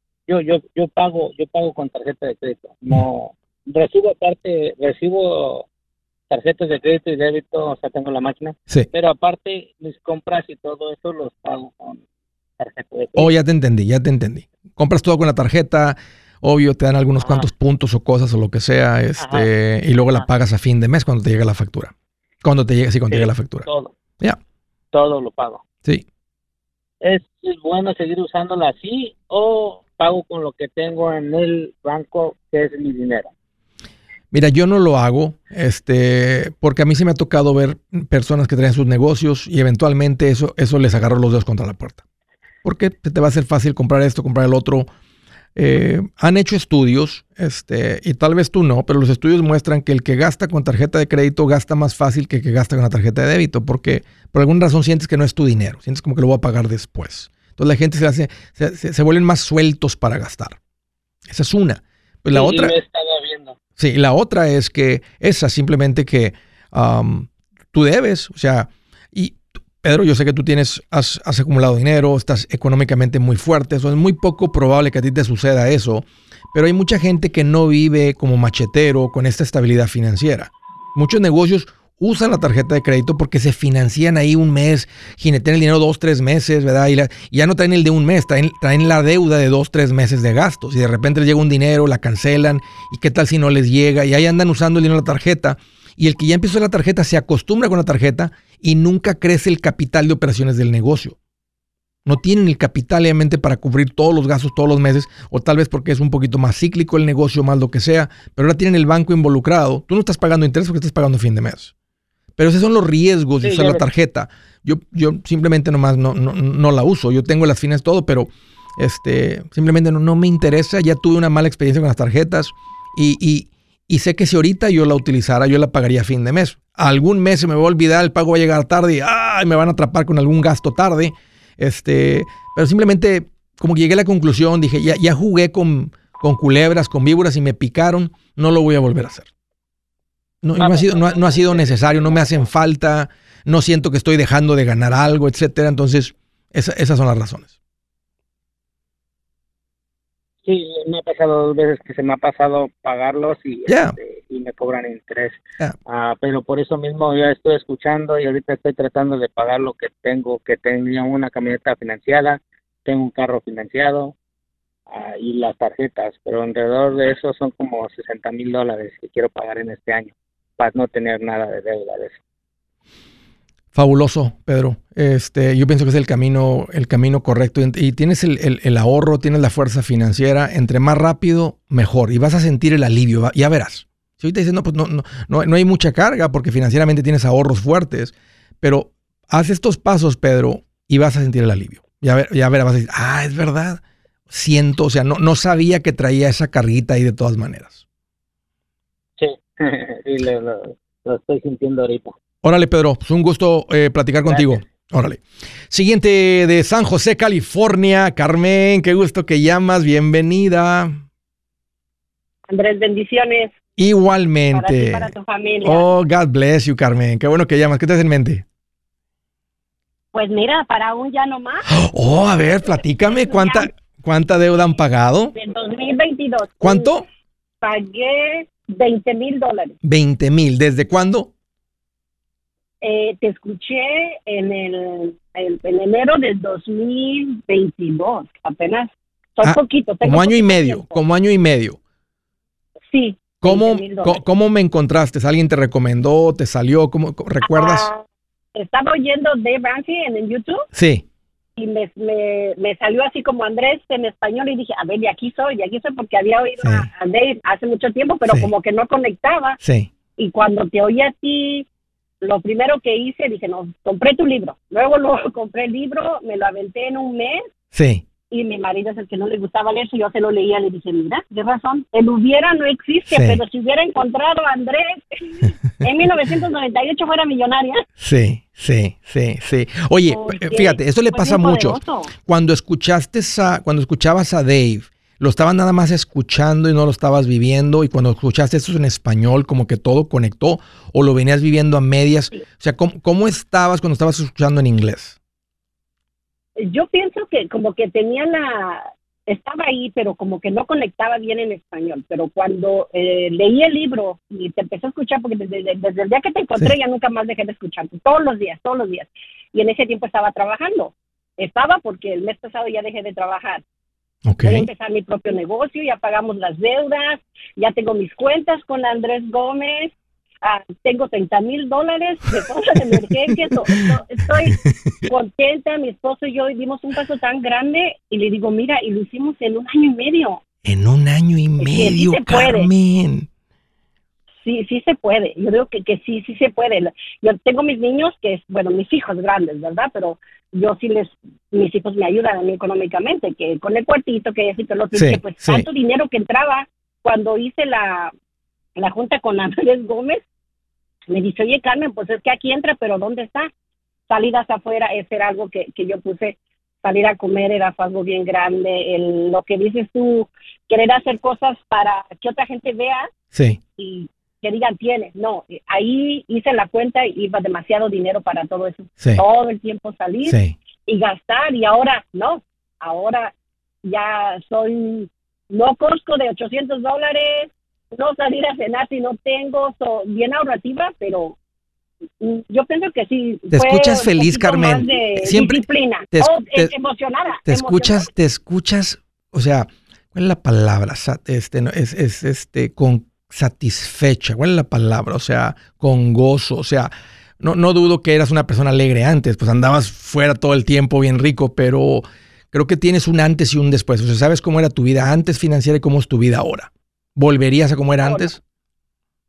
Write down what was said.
yo, yo, yo pago, yo pago con tarjeta de crédito. No recibo aparte, recibo tarjetas de crédito y débito, o sea, tengo la máquina. Sí. Pero aparte, mis compras y todo eso los pago con tarjeta de crédito. Oh, ya te entendí, ya te entendí. Compras todo con la tarjeta, obvio, te dan algunos cuantos puntos o cosas o lo que sea, este, y luego la pagas a fin de mes cuando te llega la factura. Cuando te llega, sí, cuando te llega la factura. Todo. Ya. Todo lo pago. Sí. ¿Es bueno seguir usándola así o pago con lo que tengo en el banco, que es mi dinero? Mira, yo no lo hago, este, porque a mí sí me ha tocado ver personas que traen sus negocios y eventualmente eso, eso les agarra los dedos contra la puerta. Porque te va a ser fácil comprar esto, comprar el otro, eh, han hecho estudios, este, y tal vez tú no, pero los estudios muestran que el que gasta con tarjeta de crédito gasta más fácil que el que gasta con la tarjeta de débito, porque por alguna razón sientes que no es tu dinero, sientes como que lo voy a pagar después. Entonces la gente se hace, se, vuelven más sueltos para gastar. Esa es una. Pues la otra. Sí, la otra es que esa simplemente que tú debes, o sea, Pedro, yo sé que tú tienes, has, acumulado dinero, estás económicamente muy fuerte, es muy poco probable que a ti te suceda eso, pero hay mucha gente que no vive como machetero con esta estabilidad financiera. Muchos negocios usan la tarjeta de crédito porque se financian ahí un mes, jinetean el dinero dos, tres meses, ¿verdad? Y, ya no traen el de un mes, traen, traen, la deuda de dos, tres meses de gastos. Y de repente les llega un dinero, la cancelan, y qué tal si no les llega, y ahí andan usando el dinero de la tarjeta y el que ya empezó la tarjeta se acostumbra con la tarjeta y nunca crece el capital de operaciones del negocio. No tienen el capital obviamente para cubrir todos los gastos todos los meses, o tal vez porque es un poquito más cíclico el negocio, más lo que sea, pero ahora tienen el banco involucrado. Tú no estás pagando interés porque estás pagando fin de mes. Pero esos son los riesgos de usar la tarjeta. Yo, yo simplemente nomás no, no, no la uso. Yo tengo las fines todo, pero este, simplemente no, no, me interesa. Ya tuve una mala experiencia con las tarjetas y, y, y, sé que si ahorita yo la utilizara, yo la pagaría a fin de mes. Algún mes se me va a olvidar, el pago va a llegar tarde y me van a atrapar con algún gasto tarde. Este, pero simplemente como que llegué a la conclusión, dije, ya, ya jugué con, con culebras, con víboras y me picaron, no lo voy a volver a hacer. No, ha sido, no, no, ha sido, necesario, no me hacen falta, no siento que estoy dejando de ganar algo, etcétera. Entonces, esa, esas son las razones. Sí, me ha pasado dos veces que se me ha pasado pagarlos y, yeah. este, y me cobran interés. Yeah. Uh, pero por eso mismo ya estoy escuchando y ahorita estoy tratando de pagar lo que tengo, que tenía una camioneta financiada, tengo un carro financiado uh, y las tarjetas, pero alrededor de eso son como 60 mil dólares que quiero pagar en este año para no tener nada de deuda de eso. Fabuloso, Pedro. Este, yo pienso que es el camino, el camino correcto. Y tienes el, el, el, ahorro, tienes la fuerza financiera. Entre más rápido, mejor. Y vas a sentir el alivio. Ya verás. Si ahorita dices, no, pues no, no, no, hay mucha carga porque financieramente tienes ahorros fuertes. Pero haz estos pasos, Pedro, y vas a sentir el alivio. Ya, ver, ya verás, vas a decir, ah, es verdad. Siento, o sea, no, no sabía que traía esa carguita ahí de todas maneras. Sí, sí lo, lo, lo estoy sintiendo ahorita. Órale, Pedro, es un gusto eh, platicar Gracias. contigo. Órale. Siguiente de San José, California. Carmen, qué gusto que llamas. Bienvenida. Andrés, bendiciones. Igualmente. Para, ti, para tu familia. Oh, God bless you, Carmen. Qué bueno que llamas. ¿Qué te hace en mente? Pues mira, para un ya no más. Oh, a ver, platícame. ¿Cuánta, cuánta deuda han pagado? En 2022. ¿Cuánto? Pagué 20 mil dólares. 20 mil. ¿Desde cuándo? Eh, te escuché en el, el, en enero del 2022, apenas. Son Ah, poquito. tengo Como año y medio. tiempo. Como año y medio. Sí. ¿Cómo, 20,000 dólares. co- ¿Cómo me encontraste? ¿Alguien te recomendó? ¿Te salió? ¿Cómo, ¿Recuerdas? Ah, estaba oyendo Dave Ramsey en, en YouTube Sí. y me, me, me salió así como Andrés en español y dije, a ver, de aquí soy, de aquí soy porque había oído Sí. a, a Dave hace mucho tiempo, pero Sí. como que no conectaba. Sí. Y cuando te oí a ti, lo primero que hice, dije, no, compré tu libro. Luego lo compré el libro, me lo aventé en un mes Sí. y mi marido es el que no le gustaba leer, yo se lo leía, le dije, mira, de razón, el hubiera no existe, Sí. pero si hubiera encontrado a Andrés en 1998 fuera millonaria. Sí, sí, sí, sí. Oye, Porque fíjate, eso le pasa mucho. poderoso. Cuando escuchaste a, cuando escuchabas a Dave, lo estabas nada más escuchando y no lo estabas viviendo, y cuando escuchaste eso en español, como que todo conectó, o lo venías viviendo a medias. O sea, ¿cómo, cómo estabas cuando estabas escuchando en inglés? Yo pienso que como que tenía la, estaba ahí, pero como que no conectaba bien en español. Pero cuando eh, leí el libro y te empecé a escuchar, porque desde, desde el día que te encontré Sí. ya nunca más dejé de escucharte, todos los días, todos los días. Y en ese tiempo estaba trabajando. Estaba porque el mes pasado ya dejé de trabajar. Voy a empezar mi propio negocio, ya pagamos las deudas, ya tengo mis cuentas con Andrés Gómez, ah, tengo 30 mil dólares de cosas de emergencia, so- so- estoy contenta, mi esposo y yo dimos un paso tan grande y le digo, mira, y lo hicimos en un año y medio. En un año y medio. Carmen. Sí, sí se puede. Yo creo que, que sí, sí se puede. Yo tengo mis niños, que es, bueno, mis hijos grandes, ¿verdad? Pero yo sí les, mis hijos me ayudan a mí económicamente, que con el cuartito, que y todo lo otro, Sí, que pues sí. tanto dinero que entraba cuando hice la, la junta con Andrés Gómez, me dice, oye Carmen, pues es que aquí entra, pero ¿dónde está? Salidas afuera, ese era algo que, que yo puse, salir a comer era algo bien grande, el, lo que dices tú, querer hacer cosas para que otra gente vea Sí, y que digan tienes. No, eh, ahí hice la cuenta y iba demasiado dinero para todo eso. sí, Todo el tiempo salir sí. y gastar y ahora no, ahora ya soy no cosco de 800 dólares, no salir a cenar si no tengo, so, bien ahorrativa, pero mm, yo pienso que sí. Te escuchas feliz, Carmen. Siempre disciplina. te Oh, te- eh, emocionada. Te emocionada. escuchas, te escuchas, o sea, ¿cuál es la palabra? Este, no, es, es este, con satisfecha, ¿cuál es la palabra? O sea, con gozo, o sea, no, no dudo que eras una persona alegre antes, pues andabas fuera todo el tiempo bien rico, pero creo que tienes un antes y un después. O sea, ¿sabes cómo era tu vida antes financiera y cómo es tu vida ahora? ¿Volverías a como era antes?